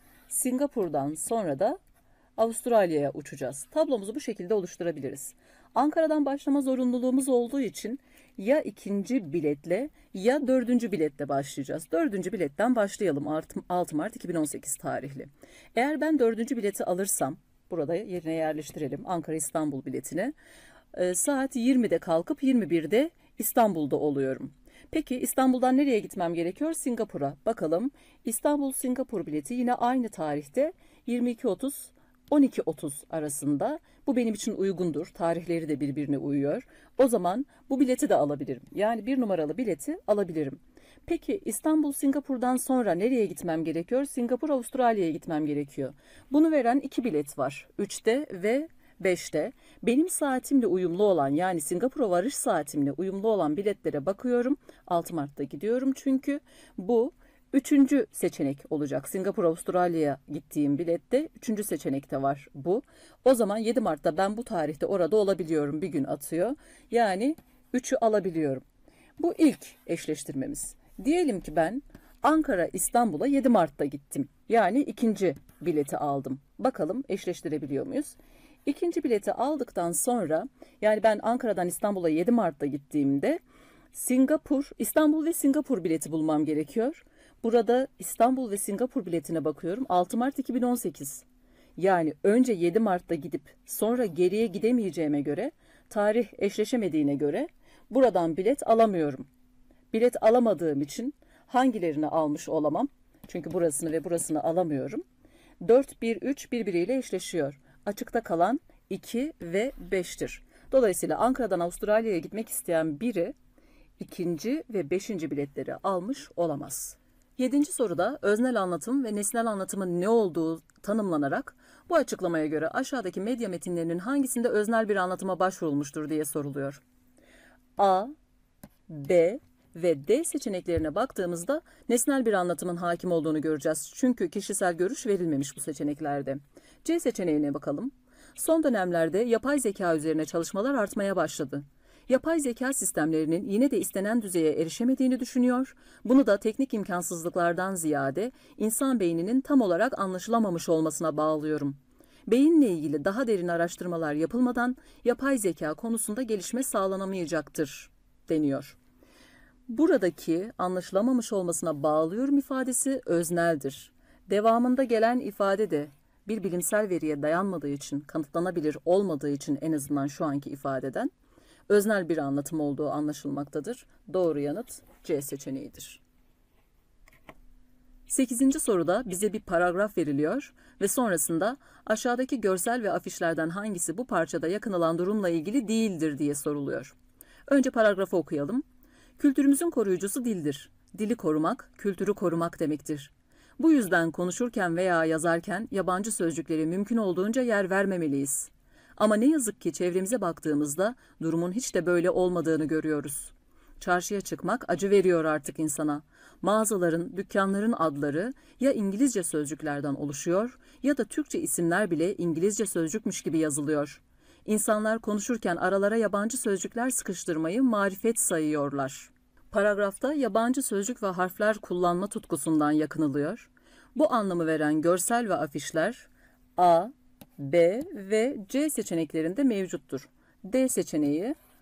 Singapur'dan sonra da Avustralya'ya uçacağız. Tablomuzu bu şekilde oluşturabiliriz. Ankara'dan başlama zorunluluğumuz olduğu için ya ikinci biletle ya dördüncü biletle başlayacağız. Dördüncü biletten başlayalım 6 Mart 2018 tarihli. Eğer ben dördüncü bileti alırsam burada yerine yerleştirelim Ankara İstanbul biletini. E, saat 20'de kalkıp 21'de İstanbul'da oluyorum. Peki İstanbul'dan nereye gitmem gerekiyor? Singapur'a. Bakalım İstanbul Singapur bileti yine aynı tarihte 22.30 12.30 arasında bu benim için uygundur. Tarihleri de birbirine uyuyor. O zaman bu bileti de alabilirim. Yani bir numaralı bileti alabilirim. Peki İstanbul Singapur'dan sonra nereye gitmem gerekiyor? Singapur Avustralya'ya gitmem gerekiyor. Bunu veren iki bilet var. 3'te ve 5'te. Benim saatimle uyumlu olan yani Singapur'a varış saatimle uyumlu olan biletlere bakıyorum. 6 Mart'ta gidiyorum çünkü bu Üçüncü seçenek olacak. Singapur Avustralya'ya gittiğim bilette üçüncü seçenekte var bu. O zaman 7 Mart'ta ben bu tarihte orada olabiliyorum bir gün atıyor. Yani üçü alabiliyorum. Bu ilk eşleştirmemiz. Diyelim ki ben Ankara İstanbul'a 7 Mart'ta gittim. Yani ikinci bileti aldım. Bakalım eşleştirebiliyor muyuz? İkinci bileti aldıktan sonra yani ben Ankara'dan İstanbul'a 7 Mart'ta gittiğimde Singapur, İstanbul ve Singapur bileti bulmam gerekiyor. Burada İstanbul ve Singapur biletine bakıyorum. 6 Mart 2018. Yani önce 7 Mart'ta gidip sonra geriye gidemeyeceğime göre, tarih eşleşemediğine göre buradan bilet alamıyorum. Bilet alamadığım için hangilerini almış olamam? Çünkü burasını ve burasını alamıyorum. 4, 1, 3 birbiriyle eşleşiyor. Açıkta kalan 2 ve 5'tir. Dolayısıyla Ankara'dan Avustralya'ya gitmek isteyen biri ikinci ve beşinci biletleri almış olamaz. Yedinci soruda öznel anlatım ve nesnel anlatımın ne olduğu tanımlanarak bu açıklamaya göre aşağıdaki medya metinlerinin hangisinde öznel bir anlatıma başvurulmuştur diye soruluyor. A, B ve D seçeneklerine baktığımızda nesnel bir anlatımın hakim olduğunu göreceğiz. Çünkü kişisel görüş verilmemiş bu seçeneklerde. C seçeneğine bakalım. Son dönemlerde yapay zeka üzerine çalışmalar artmaya başladı yapay zeka sistemlerinin yine de istenen düzeye erişemediğini düşünüyor. Bunu da teknik imkansızlıklardan ziyade insan beyninin tam olarak anlaşılamamış olmasına bağlıyorum. Beyinle ilgili daha derin araştırmalar yapılmadan yapay zeka konusunda gelişme sağlanamayacaktır deniyor. Buradaki anlaşılamamış olmasına bağlıyorum ifadesi özneldir. Devamında gelen ifade de bir bilimsel veriye dayanmadığı için, kanıtlanabilir olmadığı için en azından şu anki ifadeden öznel bir anlatım olduğu anlaşılmaktadır. Doğru yanıt C seçeneğidir. 8. soruda bize bir paragraf veriliyor ve sonrasında aşağıdaki görsel ve afişlerden hangisi bu parçada yakınılan durumla ilgili değildir diye soruluyor. Önce paragrafı okuyalım. Kültürümüzün koruyucusu dildir. Dili korumak, kültürü korumak demektir. Bu yüzden konuşurken veya yazarken yabancı sözcükleri mümkün olduğunca yer vermemeliyiz. Ama ne yazık ki çevremize baktığımızda durumun hiç de böyle olmadığını görüyoruz. Çarşıya çıkmak acı veriyor artık insana. Mağazaların, dükkanların adları ya İngilizce sözcüklerden oluşuyor ya da Türkçe isimler bile İngilizce sözcükmüş gibi yazılıyor. İnsanlar konuşurken aralara yabancı sözcükler sıkıştırmayı marifet sayıyorlar. Paragrafta yabancı sözcük ve harfler kullanma tutkusundan yakınılıyor. Bu anlamı veren görsel ve afişler A, B ve C seçeneklerinde mevcuttur. D seçeneği